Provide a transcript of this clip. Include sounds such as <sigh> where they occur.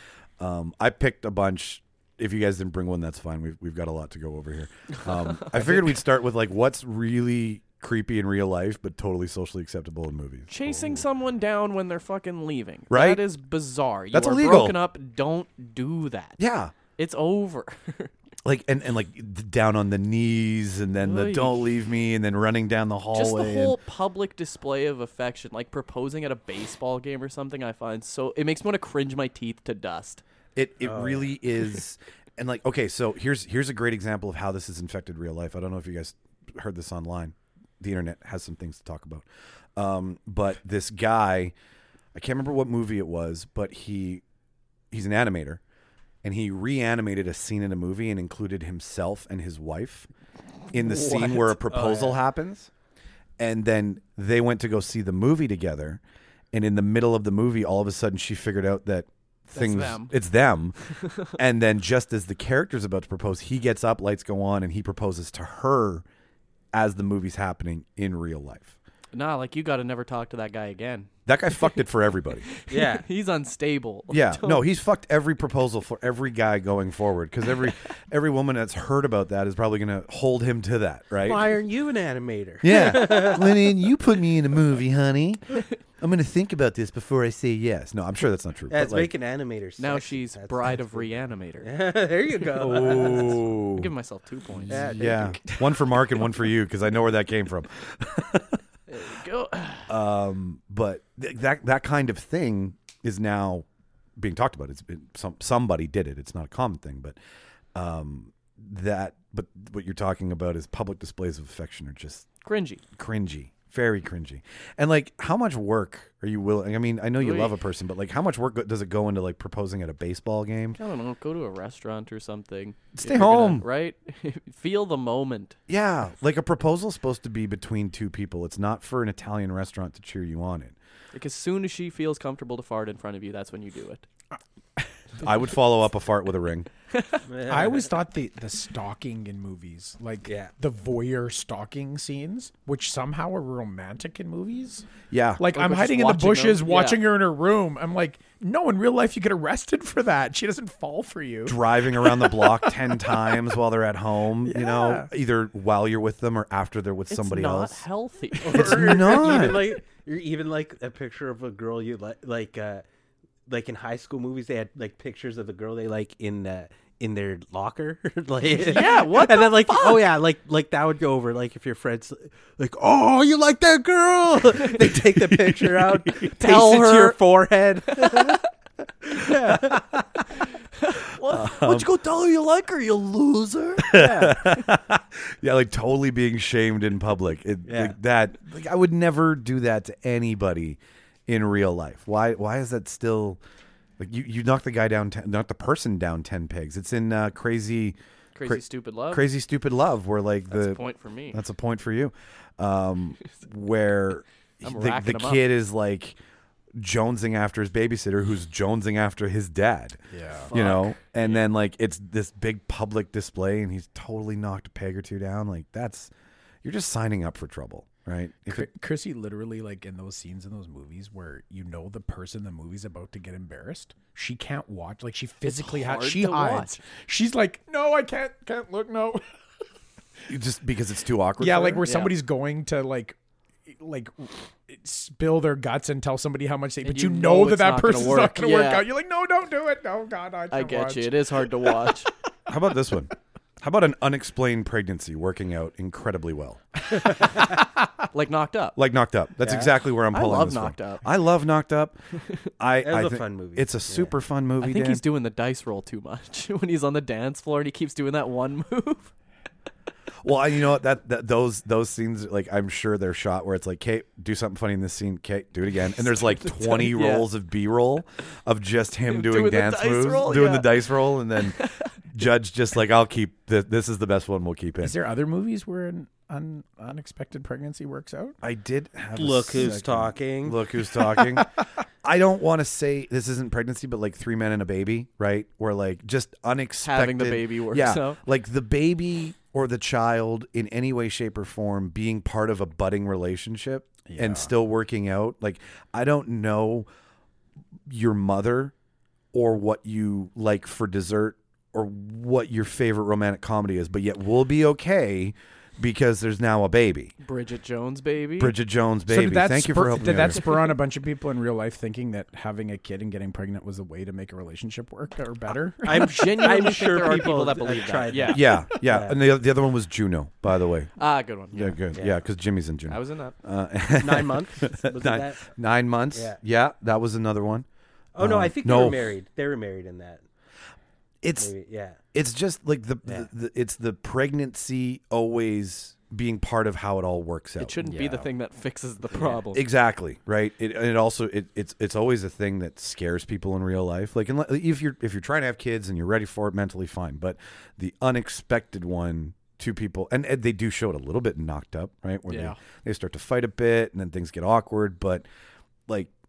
Um, I picked a bunch. If you guys didn't bring one, that's fine. We've we've got a lot to go over here. <laughs> Um, I figured we'd start with like what's really creepy in real life, but totally socially acceptable in movies. Chasing someone down when they're fucking leaving. Right? That is bizarre. You That's are illegal. broken up. Don't do that. Yeah, It's over. <laughs> like and and like d- down on the knees, and then the Oy. don't leave me, and then running down the hallway. Just the and- whole public display of affection, like proposing at a baseball game or something, I find so it makes me want to cringe my teeth to dust. It it really is. And like, okay, so here's here's a great example of how this has infected real life. I don't know if you guys heard this online. The internet has some things to talk about. Um, but this guy, I can't remember what movie it was, but he he's an animator, and he reanimated a scene in a movie and included himself and his wife in the scene where a proposal happens and then they went to go see the movie together and in the middle of the movie all of a sudden she figured out that things them. it's them and then just as the character's about to propose he gets up lights go on and he proposes to her as the movie's happening in real life Nah, like you got to never talk to that guy again. that guy fucked it for everybody Yeah, <laughs> He's unstable. yeah Don't- no he's fucked every proposal for every guy going forward because every every woman that's heard about that is probably gonna hold him to that right why aren't you an animator? Yeah. Lennon, you put me in a movie, honey. I'm gonna think about this before I say yes. No, I'm sure that's not true. Yeah, but, it's like- making <laughs> animators. Now sexy. she's That's- <laughs> bride of reanimator. there you go. Oh, Give myself two points. Yeah, there you yeah. <laughs> One for Mark and one for you because I know where that came from. Go. <sighs> Um, but th- that that kind of thing is now being talked about. It's it, some somebody did it. It's not a common thing, but um, that. But what you're talking about is public displays of affection are just Cringy. cringy, very cringy. And like, how much work are you willing? I mean, I know you Oy. love a person, but like, how much work go- does it go into like proposing at a baseball game? I don't know. Go to a restaurant or something. If Stay you're gonna- home. right? <laughs> Feel the moment. Yeah, like a proposal's supposed to be between two people. It's not for an Italian restaurant to cheer you on. It. Like as soon as she feels comfortable to fart in front of you, that's when you do it. I would follow up a fart with a ring. <laughs> I always thought the the stalking in movies, like Yeah. the voyeur stalking scenes, which somehow are romantic in movies. Yeah, Like, I'm we're just hiding in the watching bushes, them- yeah. watching her in her room. I'm like, no, in real life you get arrested <laughs> for that. She doesn't fall for you. driving around the block <laughs> ten times while they're at home. You know, either while you're with them or after they're with somebody it's not else. <laughs> healthy. It's not. even like you're even like a picture of a girl you like like uh like in high school movies they had like pictures of the girl they like in uh in their locker <laughs> like Yeah, what and then like oh yeah like like that would go over like if your friends like oh you like that girl <laughs> they take the <laughs> picture out Tell paste it to your her. <laughs> forehead What? What'd you go tell her you like her, you <laughs> loser? Yeah, like totally being shamed in public. It, Yeah. Like that. Like I would never do that to anybody in real life. Why? Why is that still? Like you, you knock the guy down, ten, knock the person down ten pegs. It's in uh, crazy, Crazy Cra- stupid love. crazy stupid love, where like That's the a point for me. that's a point for you, <laughs> um, where I'm the, racking the 'em up. kid is like jonesing after his babysitter, who's jonesing after his dad. Yeah, you know, and then like it's this big public display, and he's totally knocked a peg or two down. Like that's you're just signing up for trouble, right? If Cr- it- Chrissy literally like in those scenes in those movies where you know the person the movie's about to get embarrassed, she can't watch. Like she physically hard hides. She to hides. She's like, no, I can't, can't look, no. <laughs> you just because it's too awkward. yeah, for like her? where somebody's going to like, like spill their guts and tell somebody how much they. but you you, know, know that it's that not gonna person's not work. going to work Yeah. out. You're like, no, don't do it. No, God, I, I can't get watch." you. It is hard to watch. how about this one? How about an unexplained pregnancy working out incredibly well? like knocked up. Like Knocked Up. That's exactly where I'm I pulling love this Knocked from. Up. I love Knocked <laughs> Up. I, That was I a thi- fun movie. It's a super fun movie. I think Dan. he's doing the dice roll too much <laughs> when he's on the dance floor and he keeps doing that one <laughs> move. Well, I- you know what? That, that those those scenes, like I'm sure they're shot where it's like, Kate, do something funny in this scene. Kate, do it again. And there's like <laughs> 20 Yeah. rolls of B-roll of just him Him doing, doing the dance dice moves, roll, doing yeah. the dice roll, and <laughs> then Judge just like, I'll keep the, this is the best one. We'll keep Is it. there other movies where an un- unexpected pregnancy works out? I did have a Look who's second- talking. Look who's talking. <laughs> I don't want to say this isn't pregnancy, but like three men and a baby, right? Where like just unexpected Having the baby works yeah, out. like the baby or the child in any way, shape, or form being part of a budding relationship and still working out. Like I don't know your mother or what you like for dessert or what your favorite romantic comedy is, but yet we'll be okay because there's now a baby. Bridget Jones, baby. Bridget Jones, So baby. did that Thank you for spur- helping Did me that out here. spur on a bunch of people in real life thinking that having a kid and getting pregnant was a way to make a relationship work or <laughs> better? I'm genuinely I'm think sure there are people people that have believe that. tried Yeah. that. yeah, yeah, And the, the other one was Juno, by the way. Ah, good one. Yeah, Yeah. good. Yeah, because Jimmy's in Juno. I was in that. uh, <laughs> <laughs> Nine months. Was it nine, that? nine months. Yeah. Yeah. that was another one. Oh no, Um, I think no. they were married. They were married in that. It's Maybe. Yeah. it's just like the, Yeah. the, the it's the pregnancy always being part of how it all works out. It shouldn't be the Yeah. thing that fixes the problem. Exactly right. It and it also it, it's it's always a thing that scares people in real life. Like unless, if you're if you're trying to have kids and you're ready for it mentally, fine. But the unexpected one, two people, and, and they do show it a little bit knocked up, right? Where Yeah. they, they start to fight a bit and then things get awkward. But like